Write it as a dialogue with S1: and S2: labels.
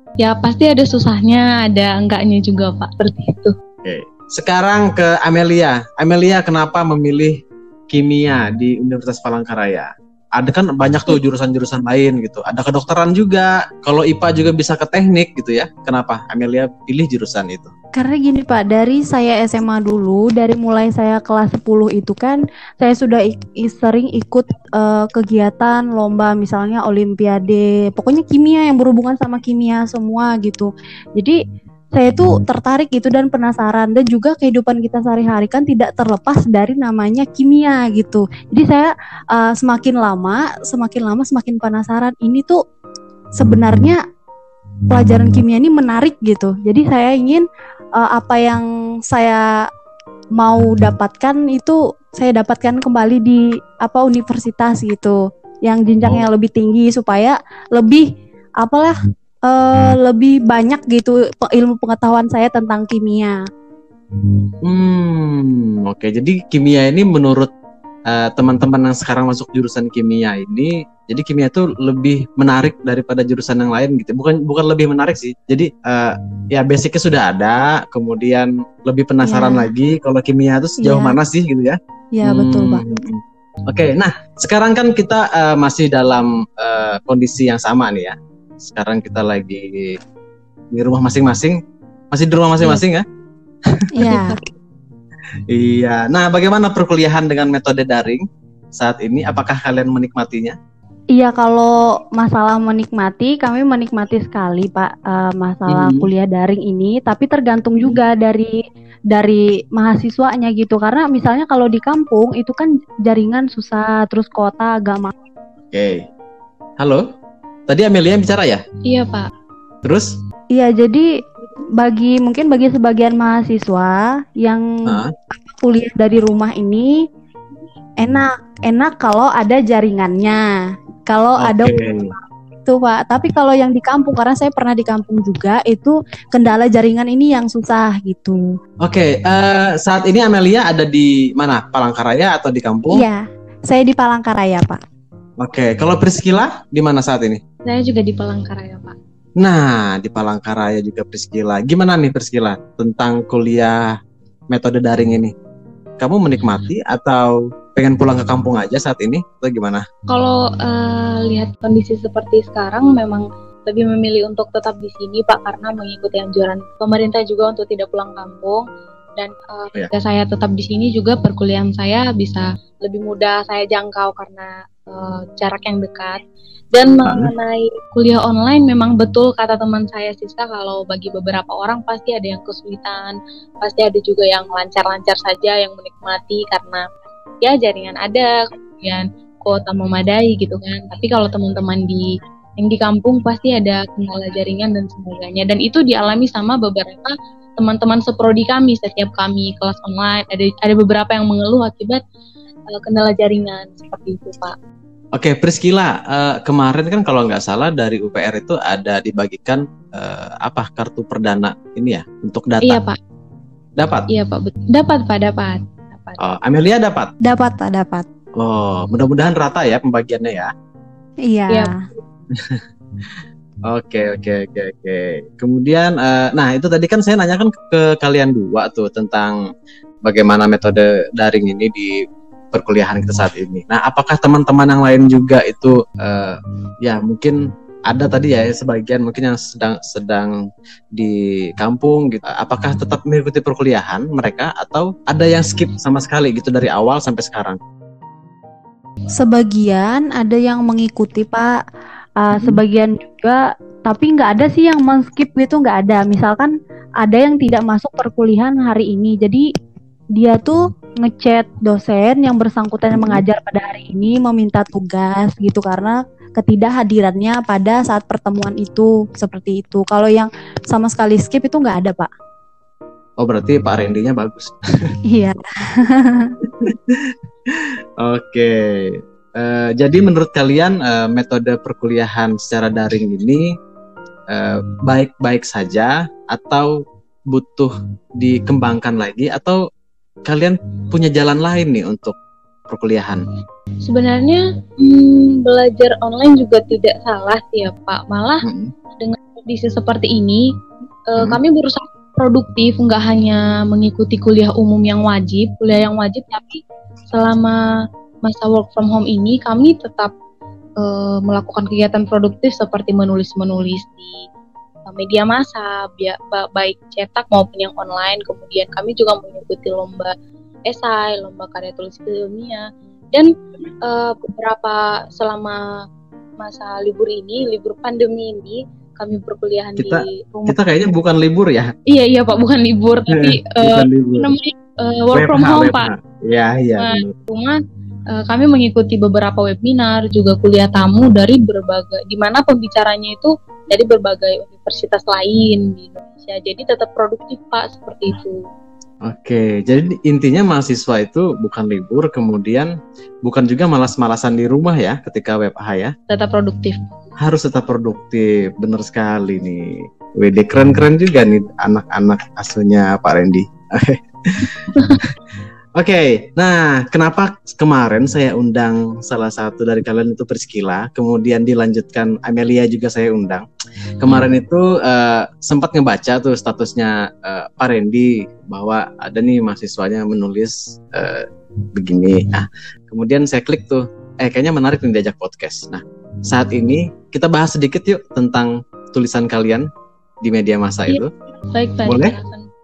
S1: Ya pasti ada susahnya, ada enggaknya juga Pak seperti itu.
S2: Oke. Sekarang ke Amelia. Amelia kenapa memilih kimia di Universitas Palangkaraya? Ada kan banyak tuh jurusan-jurusan lain gitu. Ada kedokteran juga. Kalau IPA juga bisa ke teknik gitu ya. Kenapa Amelia pilih jurusan itu?
S3: karena gini Pak, dari saya SMA dulu, dari mulai saya kelas 10 itu kan saya sudah ik- sering ikut eh, kegiatan lomba misalnya olimpiade, pokoknya kimia yang berhubungan sama kimia semua gitu. Jadi saya tuh tertarik gitu dan penasaran. Dan juga kehidupan kita sehari-hari kan tidak terlepas dari namanya kimia gitu. Jadi saya eh, semakin lama, semakin lama semakin penasaran. Ini tuh sebenarnya pelajaran kimia ini menarik gitu. Jadi saya ingin eh, apa yang saya mau dapatkan itu saya dapatkan kembali di apa universitas gitu. Yang jenjangnya lebih tinggi supaya lebih apalah eh, lebih banyak gitu ilmu pengetahuan saya tentang kimia.
S2: Hmm, oke. Jadi kimia ini menurut eh, teman-teman yang sekarang masuk jurusan kimia ini, jadi kimia itu lebih menarik daripada jurusan yang lain gitu. Bukan bukan lebih menarik sih. Jadi eh, ya basicnya sudah ada, kemudian lebih penasaran
S3: Iya.
S2: lagi kalau kimia itu sejauh
S3: Iya.
S2: mana sih gitu ya?
S3: Ya betul
S2: Hmm.
S3: pak.
S2: Oke, nah sekarang kan kita eh, masih dalam eh, kondisi yang sama nih ya. Sekarang kita lagi di rumah masing-masing, masih di rumah masing-masing ya?
S3: Iya.
S2: Iya. Nah, bagaimana perkuliahan dengan metode daring saat ini? Apakah kalian menikmatinya?
S3: Iya kalau masalah menikmati kami menikmati sekali pak eh, masalah
S2: Mhm.
S3: kuliah daring ini tapi tergantung juga dari dari mahasiswanya gitu karena misalnya kalau di kampung itu kan jaringan susah terus kota agak mahal
S2: Oke. Halo. Tadi Amelia yang bicara ya?
S1: Iya Pak.
S2: Terus?
S3: Iya jadi bagi mungkin bagi sebagian mahasiswa yang
S2: Hah?
S3: kuliah dari rumah ini enak enak kalau ada jaringannya kalau ada
S2: Oke.
S3: itu pak tapi kalau yang di kampung karena saya pernah di kampung juga itu kendala jaringan ini yang susah gitu
S2: Oke, eh, saat ini Amelia ada di mana? Palangkaraya atau di kampung?
S3: iya saya di Palangkaraya pak
S2: Oke, kalau Priscila di mana saat ini?
S1: Saya juga di Palangkaraya Pak.
S2: Nah, di Palangkaraya juga Priscila. Gimana nih Priscila tentang kuliah metode daring ini? Kamu menikmati atau pengen pulang ke kampung aja saat ini atau gimana?
S1: Kalau eh, lihat kondisi seperti sekarang memang lebih memilih untuk tetap di sini Pak karena mengikuti anjuran pemerintah juga untuk tidak pulang kampung dan
S2: Iya.
S1: ketika saya tetap di sini juga perkuliahan saya bisa lebih mudah saya jangkau karena eh, jarak yang dekat dan
S2: Ah.
S1: mengenai kuliah online memang betul kata teman saya Siska kalau bagi beberapa orang pasti ada yang kesulitan pasti ada juga yang lancar-lancar saja yang menikmati karena ya jaringan ada kemudian kuota memadai gitu kan. Tapi kalau teman-teman di yang di kampung pasti ada kendala jaringan dan sebagainya. Dan itu dialami sama beberapa teman-teman seprodi kami setiap kami kelas online. Ada ada beberapa yang mengeluh akibat uh, kendala jaringan seperti itu, Pak.
S2: Oke, Priscila, uh, kemarin kan kalau nggak salah dari UPR itu ada dibagikan uh, apa kartu perdana ini ya untuk data.
S1: Iya pak.
S2: Dapat.
S1: Iya pak, dapat pak, dapat. dapat.
S2: Oh, Amelia dapat.
S3: Dapat pak, dapat.
S2: Oh, mudah-mudahan rata ya pembagiannya ya.
S3: Iya.
S1: Iya.
S2: Oke oke oke oke. Kemudian, uh, nah itu tadi kan saya nanyakan ke kalian dua tuh tentang bagaimana metode daring ini di perkuliahan kita saat ini. Nah, apakah teman-teman yang lain juga itu uh, ya mungkin ada tadi ya sebagian mungkin yang sedang sedang di kampung gitu. Apakah tetap mengikuti perkuliahan mereka atau ada yang skip sama sekali gitu dari awal sampai sekarang?
S3: Sebagian ada yang mengikuti Pak, uh, hmm. sebagian juga tapi nggak ada sih yang men-skip gitu nggak ada. Misalkan ada yang tidak masuk perkuliahan hari ini, jadi dia tuh ngechat dosen yang bersangkutan yang mengajar pada hari ini meminta tugas gitu karena ketidakhadirannya pada saat pertemuan itu seperti itu. Kalau yang sama sekali skip itu nggak ada pak.
S2: Oh berarti Pak Randy-nya bagus.
S3: iya.
S2: Oke. Uh, jadi menurut kalian uh, metode perkuliahan secara daring ini eh, baik-baik uh, saja atau butuh dikembangkan lagi atau kalian punya jalan lain nih untuk perkuliahan?
S1: Sebenarnya hmm, belajar online juga tidak salah sih ya Pak. Malah hmm. dengan kondisi seperti ini, uh, hmm. kami berusaha produktif, nggak hanya mengikuti kuliah umum yang wajib, kuliah yang wajib, tapi selama masa work from home ini kami tetap uh, melakukan kegiatan produktif seperti menulis-menulis di media massa, baik cetak maupun yang online. Kemudian kami juga mengikuti lomba esai, lomba karya tulis ilmiah, dan uh, beberapa selama masa libur ini, libur pandemi ini, kami perkuliahan
S2: kita,
S1: di
S2: rumah. Kita kayaknya bukan libur ya?
S1: Iya iya pak, bukan libur, tapi uh, libur. namanya uh, work from home pak.
S2: Iya iya.
S1: Nah, uh, kami mengikuti beberapa webinar, juga kuliah tamu dari berbagai, di mana pembicaranya itu dari berbagai universitas lain di Indonesia. Jadi tetap produktif Pak seperti itu.
S2: Oke, jadi intinya mahasiswa itu bukan libur, kemudian bukan juga malas-malasan di rumah ya ketika WFH ya.
S1: Tetap produktif.
S2: Harus tetap produktif, bener sekali nih. WD keren-keren juga nih anak-anak asuhnya Pak Randy. Oke, okay, nah kenapa kemarin saya undang salah satu dari kalian itu Priscila, kemudian dilanjutkan Amelia juga saya undang. Kemarin itu uh, sempat ngebaca tuh statusnya uh, Pak Randy bahwa ada nih mahasiswanya menulis uh, begini. Nah, kemudian saya klik tuh, eh kayaknya menarik nih diajak podcast. Nah, saat ini kita bahas sedikit yuk tentang tulisan kalian di media massa iya. itu.
S1: Baik, baik.
S2: Boleh?